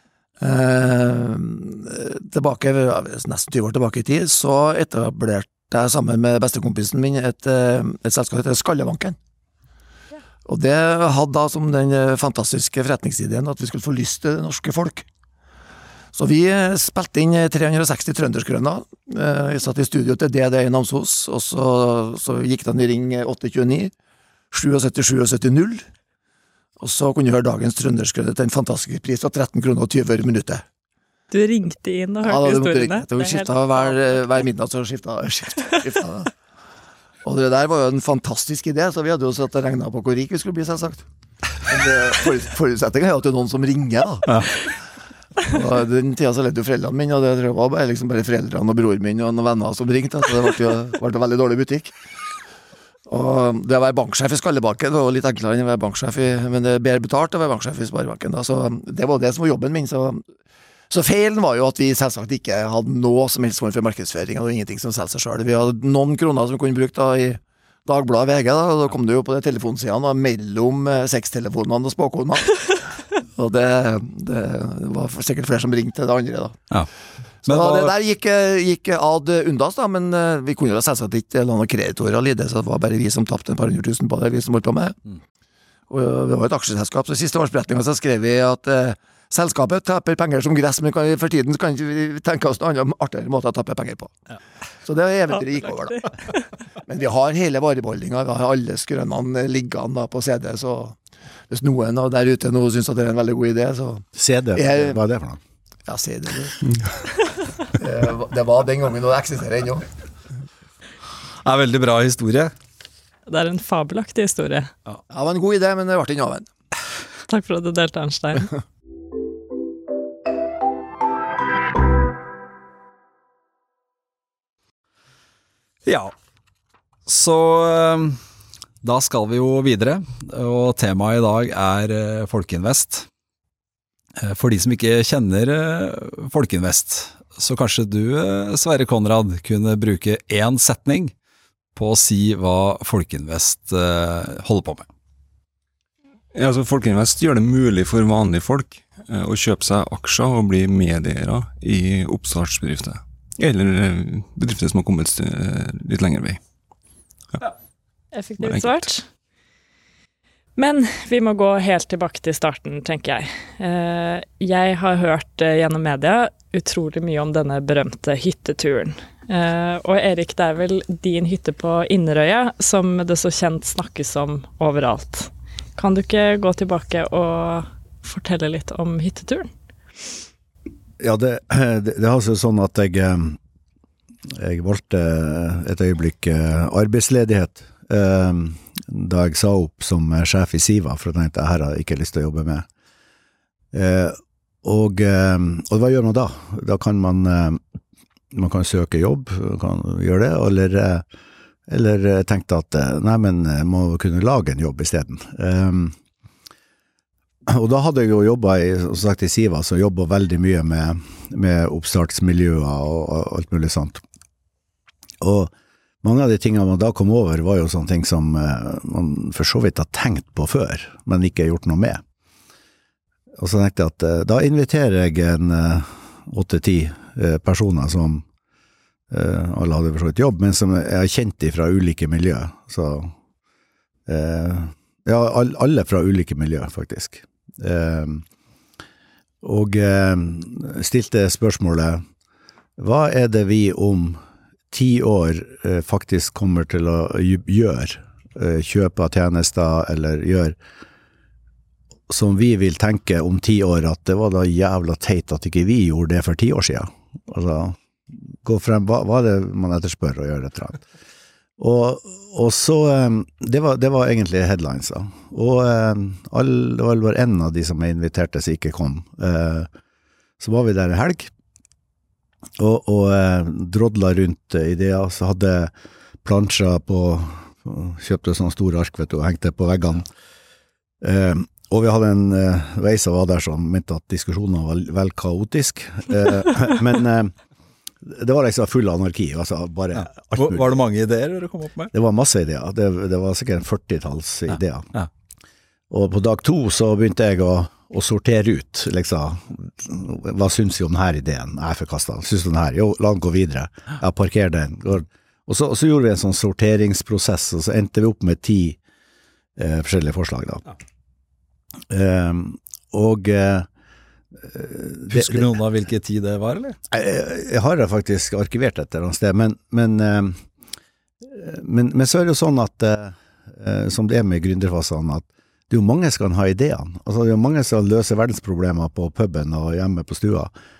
Eh, tilbake, nesten 20 år tilbake i tid, så etablerte jeg sammen med bestekompisen min et, eh, et selskap som heter Skallebanken. Og det hadde da som den eh, fantastiske forretningsideen at vi skulle få lyst til det norske folk. Så vi eh, spilte inn eh, 360 trønderskrøner. Vi satt i studio til DD i Namsos, og så, så gikk den i ring 829, 77 77 0. Og så kunne du høre dagens trønderskrøne til en fantastisk pris av 13 kroner og 20 øre minuttet. Du ringte inn og Ja, hørte ja, historiene. Ja, er skifta hver, eh, hver midnatt, så skifta, skifta, skifta det. Og det der var jo en fantastisk idé, så vi hadde jo satt og regna på hvor rik vi skulle bli, selvsagt. Men det- for- forutsetningen er jo at det er noen som ringer, da. Og den tida så levde jo foreldrene mine, og det var bare, liksom bare foreldrene og broren min og noen venner som ringte, så det ble jo ble en veldig dårlig butikk. Og det å være banksjef i Skallebakken var jo litt enklere enn å være banksjef i Men det er bedre betalt å være banksjef i Sparebanken, da, så det var det som var jobben min. Så, så feilen var jo at vi selvsagt ikke hadde noe som helst form for markedsføring, og ingenting som selger seg sjøl. Vi hadde noen kroner som vi kunne brukt da i Dagbladet VG, da, og da kom det jo på de telefonsidene mellom eh, sextelefonene og spåkonene. og det, det var sikkert flere som ringte det andre, da. Ja. Så Men hva- det der gikk, gikk ad undas, da, men eh, vi kunne jo selvsagt ikke la noen kreditorer lide, så det var bare vi som tapte et par hundre tusen på det, vi som holdt på med det. Mm. Og eh, vi var et aksjeselskap, så i siste årsberetninga så skrev vi at eh, selskapet taper penger som gress, men kan, for tiden kan vi tenke oss noen annen artigere måte å tappe penger på. Så det eventyret gikk over, da. Men vi har hele varebeholdninga, vi har alle skrønene liggende på CD, så hvis noen av der ute nå syns det er en veldig god idé, så CD, Jeg- hva er det for noe? ja, CD. det. Det var- Det var den gangen, og det eksisterer ennå. Det er veldig bra historie. Det er en fabelaktig historie. Ja, det var en god idé, men det ble ikke noe av den. Takk for at du delte, Arnstein. Ja. så eh, da skal vi jo videre, og temaet i dag er eh, Folkeinvest. Eh, For de som ikke kjenner Folkeinvest, så kanskje du, Sverre Konrad, kunne bruke én setning på å si hva Folkeinvest holder på med. Ja, altså Folkeinvest gjør det mulig for vanlige folk å kjøpe seg aksjer og bli medeiere i oppstartsbedrifter. Eller eh, bedrifter som har kommet eh, litt lengre vei. Ja, Effektivt svart. Men vi må gå helt tilbake til starten, tenker jeg. Eh, Jeg har hørt gjennom media utrolig mye om denne berømte hytteturen. Og Erik, det er vel din hytte på Inderøya som det så kjent snakkes om overalt. Kan du ikke gå tilbake og fortelle litt om hytteturen? Ja, det, det, det er altså sånn at jeg, eh, jeg valgte et øyeblikk eh, arbeidsledighet eh, da jeg sa opp som sjef i Siva, for jeg tenkte at her har jeg ikke lyst til å jobbe med. Og, og hva gjør man da? Da kan man, man kan søke jobb, kan gjøre det, eller, eller tenkte at nei, men må kunne lage en jobb isteden. Og da hadde jeg jo jobba i, i Siva, så jobba veldig mye med, med oppstartsmiljøer og, alt mulig sånt. Og mange av de tingene man da kom over, var jo sånne ting som eh, man for så vidt har tenkt på før, men ikke gjort noe med. Og så tenkte jeg at eh, da inviterer jeg en åtte-ti eh, personer som alle hadde for så vidt jobb, men som jeg har kjent fra ulike miljø. Så ja, alle fra ulike miljø, faktisk. Eh, og eh, stilte spørsmålet hva er det vi om ti år eh, faktisk kommer til å gjøre, kjøpe av tjenester eller gjøre som vi vil tenke om ti år at det var da jævla teit at ikke vi gjorde det for ti år siden. Altså, gå frem, hva, hva er det man etterspør å gjøre et eller? Og, og så eh, det var, det var egentlig headlines, da. Og eh, all, det var bare én av de som jeg inviterte som ikke kom. Eh, så var vi der en helg, og, og eh, drodla rundt eh, ideer. Så hadde plansjer på Kjøpte sånne store ark vet du, og hengte på veggene. Eh, og vi hadde en eh, vei som var der som mente at diskusjonen var vel kaotisk. Eh, men eh, det var liksom full anarki. Altså bare alt Var mulig. var det mange ideer dere kom opp med? Det var masse ideer. Det, det var sikkert en førtitalls ideer. ja. Og på dag to så begynte jeg å, å sortere ut, liksom. Hva syns vi om denne ideen? Jeg forkasta den. Syns du den her? Jo, la den gå videre. Ja, parker den. Og så, og så gjorde vi en sånn sorteringsprosess, og så endte vi opp med ti eh, forskjellige forslag, da. Um, og eh, Husker du noen av hvilken tid det var, eller? jeg, jeg har det faktisk arkivert et eller annet sted, men, men, eh, men, men så er det jo sånn at, eh, eh, som det er med gründerfasene, at det er jo mange som kan ha ideene. Altså, det er jo mange som løser verdensproblemer på puben og hjemme på stua,